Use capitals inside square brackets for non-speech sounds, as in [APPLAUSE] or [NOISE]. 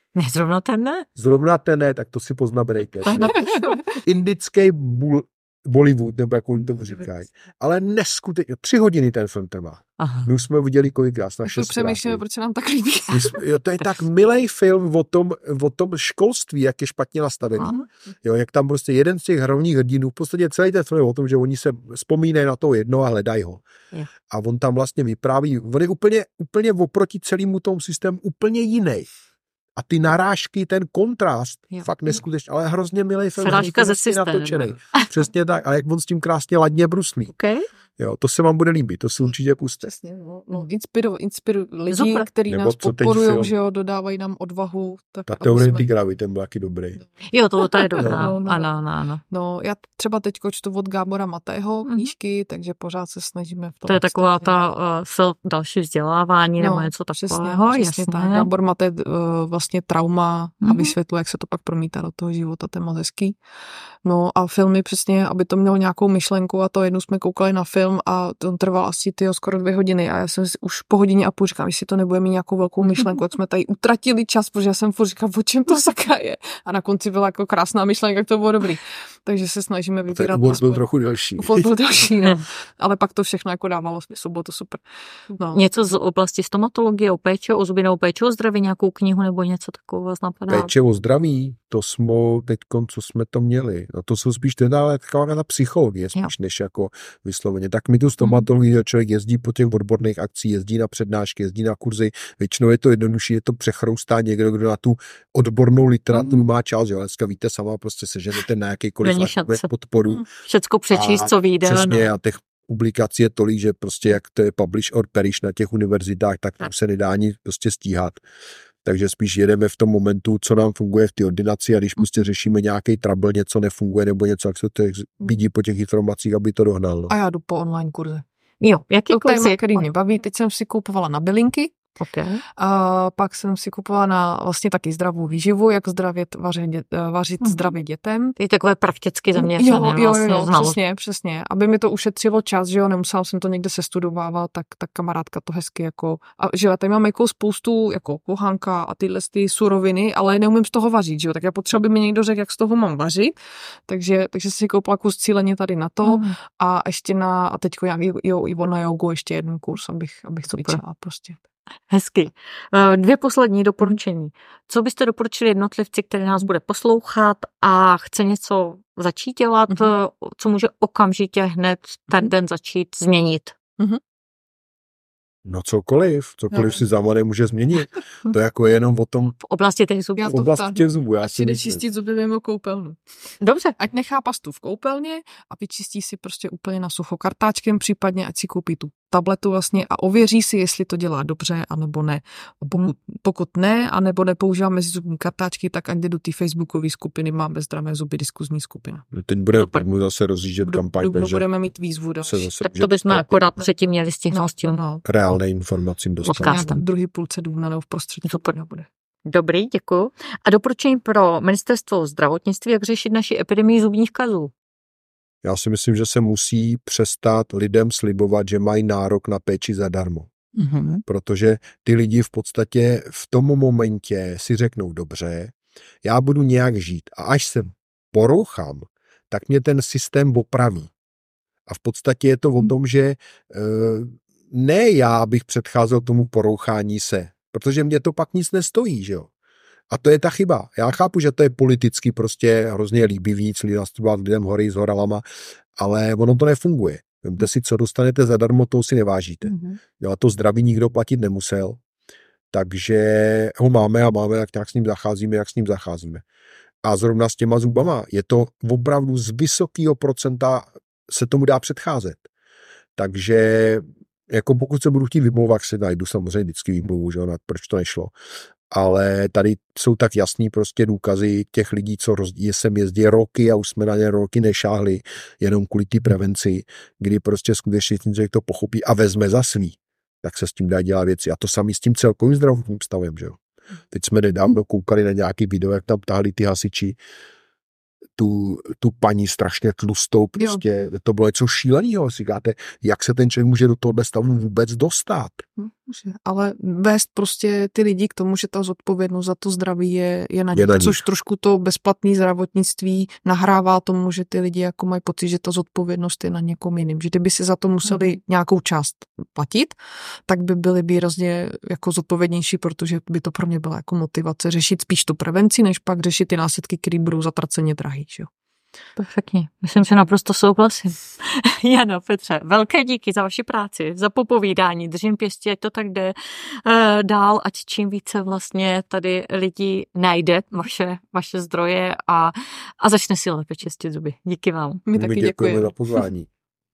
Ne, zrovna ten ne. Zrovna ten ne, tak to si poznamenejte. [LAUGHS] Indický bul, Bollywood, nebo jak oni tomu říkají. Ale neskutečně, tři hodiny ten film trvá. Aha. My už jsme ho viděli kolikrát, na šest přemýšlíme, proč se nám tak líbí. jsme, jo, to je tak milý film o tom, o tom školství, jak je špatně nastavený. Aha. Jo, jak tam prostě jeden z těch hlavních hrdinů, v podstatě celý ten film je o tom, že oni se vzpomínají na to jedno a hledají ho. Jo. A on tam vlastně vypráví, on je úplně, úplně oproti celému tomu systému úplně jiný. A ty narážky, ten kontrast, Jo. fakt neskutečný, ale hrozně milý film. Srážka ze systému. natočený. Přesně tak, a jak on s tím krásně ladně bruslí. Okay. Jo, to se vám bude líbit, to si určitě puste. Přesně, no, no inspiru, inspiru lidi, kteří Nebo nás podporují, že jo, dodávají nám odvahu. Tak Ta teorie jsme- ty gravy, ten byl taky dobrý. Jo, to, to je [LAUGHS] dobrá. No, no. Ano, ano, ano. No, já třeba teď čtu od Gábora Matého Mhm. knížky, takže pořád se snažíme v tom. To je taková ta uh, self, další vzdělávání nebo něco No, Přesně, takového. přesně tak. Gábor Mate uh, vlastně trauma a Mhm. vysvětluje, jak se to pak promítá do toho života, to je moc hezký. No a filmy přesně, aby to mělo nějakou myšlenku a to jednou jsme koukali na film a on trval asi tyjo, skoro dvě hodiny a já jsem si už po hodině a půl říkám, jestli to nebude mít nějakou velkou myšlenku, jak jsme tady utratili čas, protože já jsem furt říkal, o čem to [LAUGHS] sakra je. A na konci byla jako krásná myšlenka, jak to bylo dobrý. Takže se snažíme Ten vybírat. úvod byl trochu delší. Úvod byl [LAUGHS] další, no. Ale pak to všechno jako dávalo smysl, bylo to super. No. Něco z oblasti stomatologie, o péči, o zubinou péči, o zdraví, nějakou knihu nebo něco takového vás napadá? Péče o zdraví, to jsme teď, co jsme to měli. No to jsou spíš teda ale taková ta psychologie, spíš než jako vysloveně. Tak my tu stomatologii, mm. člověk jezdí po těch odborných akcích, jezdí na přednášky, jezdí na kurzy. Většinou je to jednodušší, je to přechroustá někdo, kdo na tu odbornou literaturu má čas. Jo, dneska víte sama, prostě seženete na jakýkoliv Není šance. podporu. Všecko přečíst, A co vyjde. Přesně, no. a těch publikací je tolik, že prostě jak to je publish or perish na těch univerzitách, tak tam se nedá ani prostě stíhat. Takže spíš jedeme v tom momentu, co nám funguje v té ordinaci a když prostě řešíme nějaký trouble, něco nefunguje nebo něco, jak se to vidí po těch informacích, aby to dohnal. No. A já jdu po online kurze. Jo, jaký To téma, který mě baví. Teď jsem si koupovala na bylinky, Okay. A pak jsem si kupovala na vlastně taky zdravou výživu, jak zdravě vařit, eh, vařit Mhm. zdravě dětem. Je takové prakticky zaměřené. Jo, jo, vlastně, jo, přesně, přesně. Aby mi to ušetřilo čas, že jo, nemusela jsem to někde sestudovávat, tak, tak kamarádka to hezky jako, a že jo, tady mám jako spoustu jako kuchanka a tyhle ty suroviny, ale neumím z toho vařit, že jo, tak já potřebuji, aby mi někdo řekl, jak z toho mám vařit, takže, takže si koupila kus cíleně tady na to Mhm. a ještě na, a teďko já jo, i na jogu ještě jeden kurz, abych, abych cvičila prostě. Hezky. Eh, Dvě poslední doporučení. Co byste doporučili jednotlivci, který nás bude poslouchat a chce něco začít dělat, Mhm. eh, co může okamžitě hned ten den začít změnit? No cokoliv, cokoliv Jo. si za mladé může změnit. To jako je jenom o tom V oblasti těch zubů. Já v to oblasti těch zubů. Já Ať si čistit zuby mimo koupelnu. Dobře. Ať nechá pastu v koupelně a vyčistí si prostě úplně na sucho kartáčkem, případně ať si koupí tu tabletu vlastně a ověří si, jestli to dělá dobře, anebo ne. Pokud, pokud ne, anebo nepoužívá mezizubní kartáčky, tak ať jde do té facebookové skupiny Máme zdravé zuby, diskuzní skupina. Teď bude mu zase rozjíždět Budu, kampaň, budu, takže budeme mít výzvu další. zase Tak to bychom akorát předtím měli stihnout No, s tím no, reálné informacím dostat. V druhý půlce dubna nebo v prostředí. Super. bude. Dobrý, děkuji. A doporučení pro ministerstvo zdravotnictví, jak řešit naši epidemii zubních kazů. Já si myslím, že se musí přestat lidem slibovat, že mají nárok na péči zadarmo. Mm-hmm. Protože ty lidi v podstatě v tom momentě si řeknou, dobře, já budu nějak žít a až se porouchám, tak mě ten systém opraví. A v podstatě je to o tom, že eh, ne já bych předcházel tomu porouchání se, protože mě to pak nic nestojí, že jo. A to je ta chyba. Já chápu, že to je politicky prostě hrozně líbivý, celý nastupovat lidem hory s horalama, ale ono to nefunguje. Vemte si, co dostanete zadarmo, to si nevážíte. Mm-hmm. Jo, a to zdraví nikdo platit nemusel, takže ho máme a máme, jak nějak s ním zacházíme, jak s ním zacházíme. A zrovna s těma zubama je to opravdu z vysokého procenta se tomu dá předcházet. Takže jako pokud se budu chtít vymlouvat, si najdu samozřejmě vždycky výmluvu, že jo, na proč to nešlo. Ale tady jsou tak jasný prostě důkazy těch lidí, co roz, je sem jezdí roky a už jsme na ně roky nešáhli, jenom kvůli té prevenci, kdy prostě skutečně ten člověk to pochopí a vezme za svý, tak se s tím dá dělat věci. A to samý s tím celkovým zdravotním stavem, že jo. Teď jsme nedávno koukali na nějaký video, jak tam tahli ty hasiči tu, tu paní strašně tlustou, prostě jo. to bylo něco šíleného. Si říkáte, jak se ten člověk může do tohohle stavu vůbec dostat? Může, ale vést prostě ty lidi k tomu, že ta zodpovědnost za to zdraví je, je na Je nich, na nich. což trošku to bezplatné zdravotnictví nahrává tomu, že ty lidi jako mají pocit, že ta zodpovědnost je na někom jiným. Že kdyby si za to museli nějakou část platit, tak by byli výrazně jako zodpovědnější, protože by to pro ně byla jako motivace řešit spíš tu prevenci, než pak řešit ty následky, které budou zatraceně drahý. Že? jo. Perfektně. Myslím, že naprosto souhlasím. [LAUGHS] Jano, Petře, velké díky za vaši práci, za popovídání. Držím pěstí, ať to tak jde uh, dál, ať čím více vlastně tady lidí najde vaše, vaše zdroje a, a začne si lépe čistit zuby. Díky vám. My taky děkujeme. za pozvání.